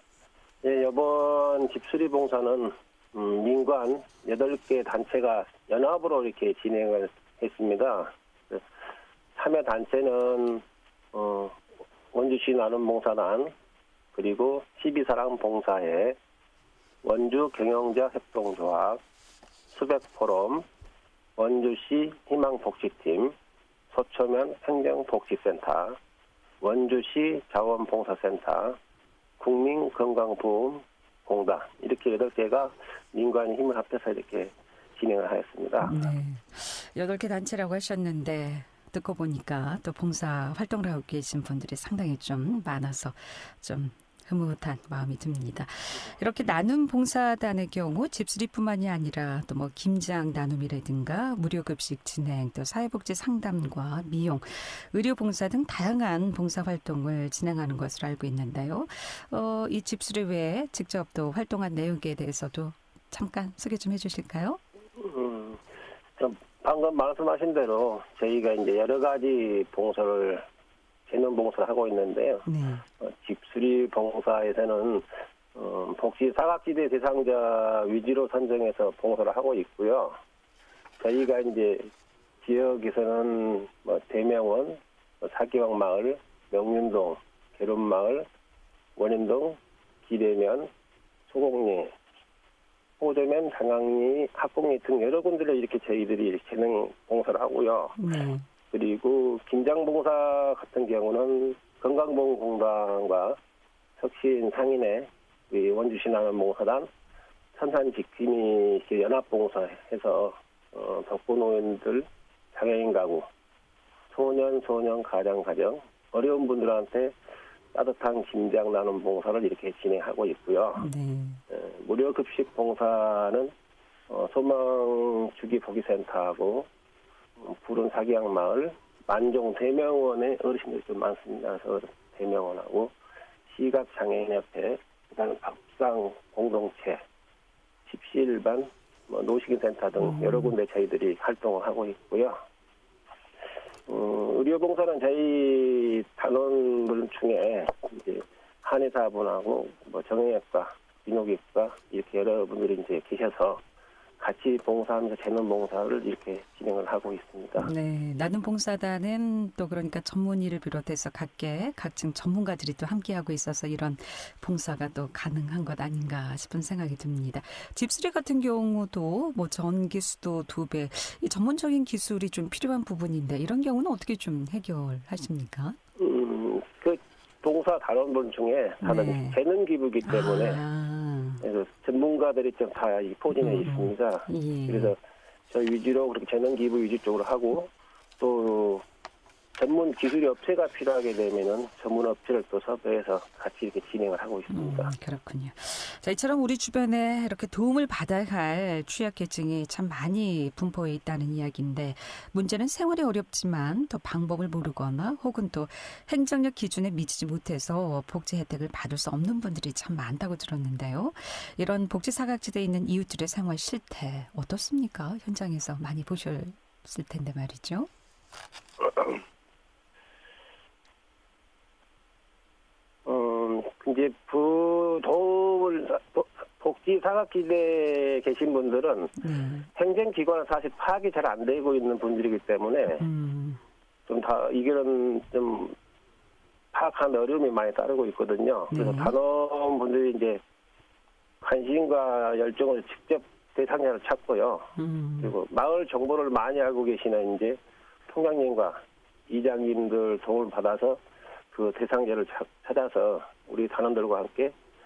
네, 이번 집수리 봉사는 음, 민관 8개 단체가 연합으로 이렇게 진행을 했습니다. 참여 단체는 어, 원주시 나눔봉사단 그리고 12사랑 봉사회 원주 경영자 협동조합 수백 포럼 원주시 희망복지팀 소초면 행정복지센터 원주시 자원봉사센터 국민건강보험공단 이렇게 8개가 민관이 힘을 합해서 이렇게 진행을 하였습니다. 네. 여덟 개 단체라고 하셨는데 듣고 보니까 또 봉사 활동을 하고 계신 분들이 상당히 좀 많아서 좀 흐뭇한 마음이 듭니다. 이렇게 나눔 봉사단의 경우 집수리뿐만이 아니라 또 뭐 김장 나눔이라든가 무료 급식 진행, 또 사회복지 상담과 미용, 의료 봉사 등 다양한 봉사 활동을 진행하는 것으로 알고 있는데요. 어, 이 집수리 외에 직접 또 활동한 내용에 대해서도 잠깐 소개 좀 해주실까요? 음, 좀 방금 말씀하신 대로 저희가 이제 여러 가지 봉사를 재능 봉사를 하고 있는데요. 네. 어, 집수리 봉사에서는 어, 복지 사각지대 대상자 위주로 선정해서 봉사를 하고 있고요. 저희가 이제 지역에서는 뭐 대명원, 뭐 사기왕 마을, 명륜동, 계룡마을, 원인동, 기대면, 소곡리, 호대면, 장강리, 합곡리 등 여러 군데를 이렇게 저희들이 재능 봉사를 하고요. 네. 그리고 김장봉사 같은 경우는 건강보험공단과 혁신 상인회 우리 원주시 나눔봉사단 산산지킴이 연합봉사해서 어, 덕분노인들 장애인 가구 소년 소년 가장 가정 어려운 분들한테 따뜻한 김장 나눔 봉사를 이렇게 진행하고 있고요. 네. 어, 무료 급식 봉사는 어, 소망 주기 보기센터하고 어, 부른 사기양 마을 만종 대명원의 어르신들이 좀 많습니다. 그래서 대명원하고 시각 장애인협회 그다음에 밥상 공동체 집시일반 뭐 노식인 센터 등 음. 여러 군데 저희들이 활동을 하고 있고요. 어, 의료봉사는 저희 단원들 중에 이제 한의사분하고 뭐 정형외과, 비뇨기과 이렇게 여러분들이 이제 계셔서 같이 봉사하면서 재능 봉사를 이렇게 진행을 하고 있습니다. 네, 나눔 봉사단은 또 그러니까 전문의를 비롯해서 각계 각층 전문가들이 또 함께하고 있어서 이런 봉사가 또 가능한 것 아닌가 싶은 생각이 듭니다. 집수리 같은 경우도 뭐 전기 수도 두 배, 이 전문적인 기술이 좀 필요한 부분인데 이런 경우는 어떻게 좀 해결하십니까? 음, 그 봉사 단원분 중에 다들 네. 재능 기부기 때문에 아, 그래서 전문가들이 좀 다 이 포진해 음. 있습니다. 예. 그래서 저희 위주로 그렇게 재능 기부 위주 쪽으로 하고 또 전문 기술이 업체가 필요하게 되면은 전문 업체를 또 섭외해서 같이 이렇게 진행을 하고 있습니다. 음, 그렇군요. 자, 이처럼 우리 주변에 이렇게 도움을 받아야 할 취약계층이 참 많이 분포해 있다는 이야기인데 문제는 생활이 어렵지만 또 방법을 모르거나 혹은 또 행정력 기준에 미치지 못해서 복지 혜택을 받을 수 없는 분들이 참 많다고 들었는데요. 이런 복지 사각지대에 있는 이웃들의 생활 실태 어떻습니까? 현장에서 많이 보셨을 텐데 말이죠. 음, 이제 부 도움을 복- 복지 사각지대에 계신 분들은 네. 행정기관은 사실 파악이 잘 안 되고 있는 분들이기 때문에 음, 좀다 이거는 좀 파악하는 어려움이 많이 따르고 있거든요. 그래서 네. 단원분들이 이제 관심과 열정을 직접 대상자를 찾고요. 음, 그리고 마을 정보를 많이 알고 계시는 이제 통장님과 이장님들 도움을 받아서 그 대상자를 찾- 찾아서 우리 단원들과 함께